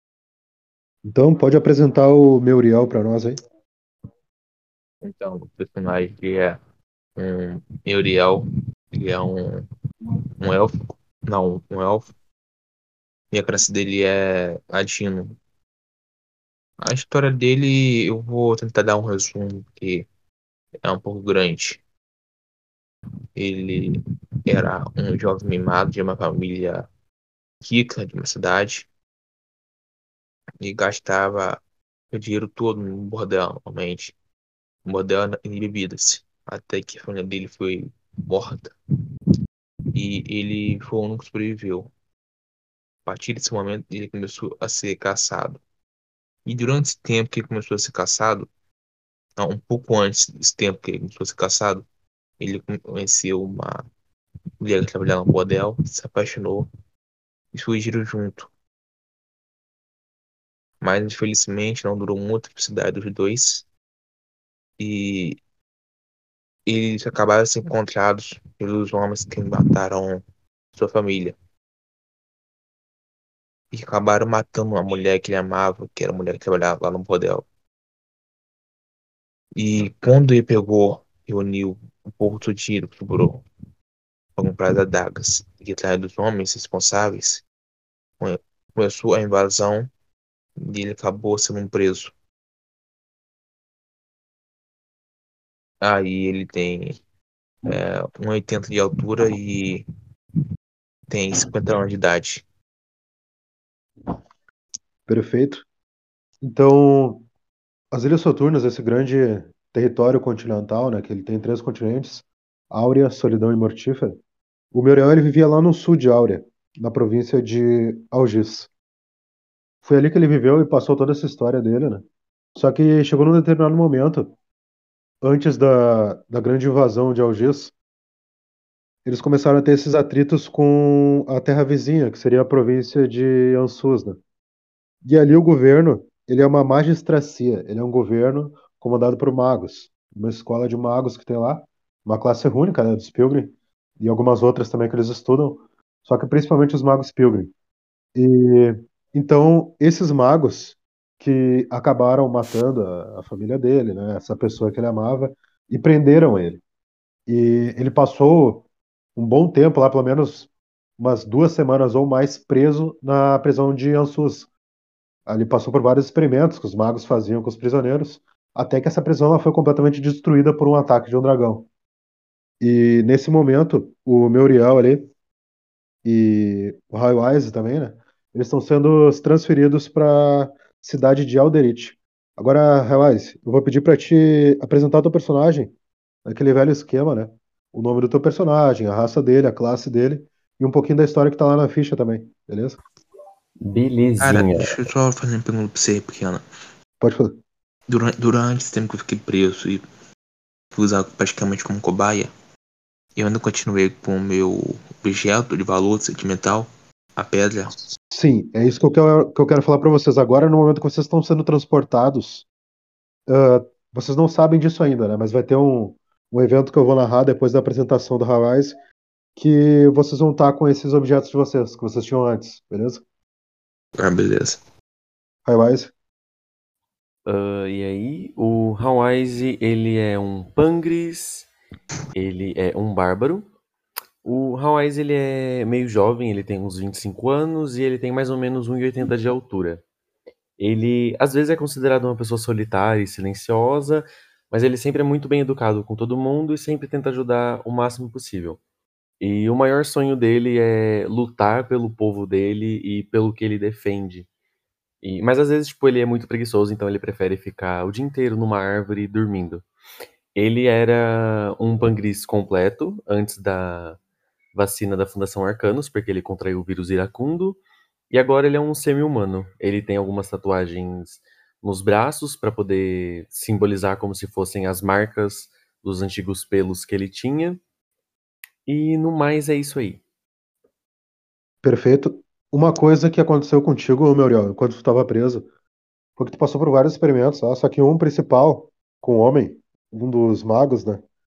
Então, pode apresentar o Meuriel para nós aí. Então, o personagem é um Euriel, ele é um, um elfo. Não, um elfo. E a classe dele é ladino. A história dele, eu vou tentar dar um resumo, que é um pouco grande. Ele era um jovem mimado de uma família rica de uma cidade e gastava o dinheiro todo no bordel, normalmente. No bordel em bebidas. Até que a família dele foi morta. E ele foi o único que sobreviveu. A partir desse momento, ele começou a ser caçado. E durante esse tempo que ele começou a ser caçado, não, um pouco antes desse tempo que ele começou a ser caçado, ele conheceu uma mulher que trabalhava no bordel, se apaixonou e fugiram junto. Mas infelizmente não durou muito a felicidade dos dois. E eles acabaram sendo encontrados pelos homens que mataram sua família. E acabaram matando uma mulher que ele amava, que era a mulher que trabalhava lá no bordel. E quando ele pegou, reuniu o povo todinho que sobrou para comprar as adagas e atrás dos homens responsáveis, começou a invasão e ele acabou sendo preso. Aí ele tem é, 1,80 de altura e tem 50 anos de idade. Perfeito. Então, as Ilhas Soturnas, esse grande território continental, né, que ele tem três continentes, Áurea, Solidão e Mortífera, o Meuriel ele vivia lá no sul de Áurea, na província de Algis. Foi ali que ele viveu e passou toda essa história dele, né? Só que chegou num determinado momento, antes da, da grande invasão de Algis, eles começaram a ter esses atritos com a terra vizinha, que seria a província de Ansus, né? E ali o governo, ele é uma magistracia, ele é um governo comandado por magos, uma escola de magos que tem lá, uma classe única, né, dos Pilgrim, e algumas outras também que eles estudam, só que principalmente os magos Pilgrim. E então esses magos que acabaram matando a, a família dele, né, essa pessoa que ele amava, e prenderam ele. E ele passou um bom tempo lá, pelo menos umas duas semanas ou mais, preso na prisão de Ansus. Ali passou por vários experimentos que os magos faziam com os prisioneiros, até que essa prisão foi completamente destruída por um ataque de um dragão. E nesse momento, o Meuriel ali e o Highwise também, né? Eles estão sendo transferidos para a cidade de Alderite. Agora, Highwise, eu vou pedir para te apresentar o teu personagem, aquele velho esquema, né? O nome do teu personagem, a raça dele, a classe dele e um pouquinho da história que tá lá na ficha também, beleza? Belezinha. Cara, deixa eu só fazer uma pergunta pra você, pequena. Pode fazer. Durante, durante esse tempo que eu fiquei preso e fui usado praticamente como cobaia, eu ainda continuei com o meu objeto de valor sentimental, a pedra. Sim, é isso que eu quero, que eu quero falar para vocês agora. No momento que vocês estão sendo transportados, uh, vocês não sabem disso ainda, né? Mas vai ter um, um evento que eu vou narrar depois da apresentação do Hawaii, que vocês vão estar com esses objetos de vocês, que vocês tinham antes, beleza? Ah, beleza. Hawaii. Uh, e aí, o Hawise, ele é um Pangris, ele é um bárbaro. O Hawise, ele é meio jovem, ele tem uns 25 anos e ele tem mais ou menos 1,80 de altura. Ele, às vezes, é considerado uma pessoa solitária e silenciosa, mas ele sempre é muito bem educado com todo mundo e sempre tenta ajudar o máximo possível. E o maior sonho dele é lutar pelo povo dele e pelo que ele defende. E, mas às vezes, tipo, ele é muito preguiçoso, então ele prefere ficar o dia inteiro numa árvore dormindo. Ele era um pangris completo antes da vacina da Fundação Arcanos, porque ele contraiu o vírus iracundo. E agora ele é um semi-humano. Ele tem algumas tatuagens nos braços para poder simbolizar como se fossem as marcas dos antigos pelos que ele tinha. E no mais é isso aí. Perfeito. Uma coisa que aconteceu contigo, Muriel, enquanto tu estava preso, foi que tu passou por vários experimentos, tá? só que um principal, com o homem, um dos magos, né?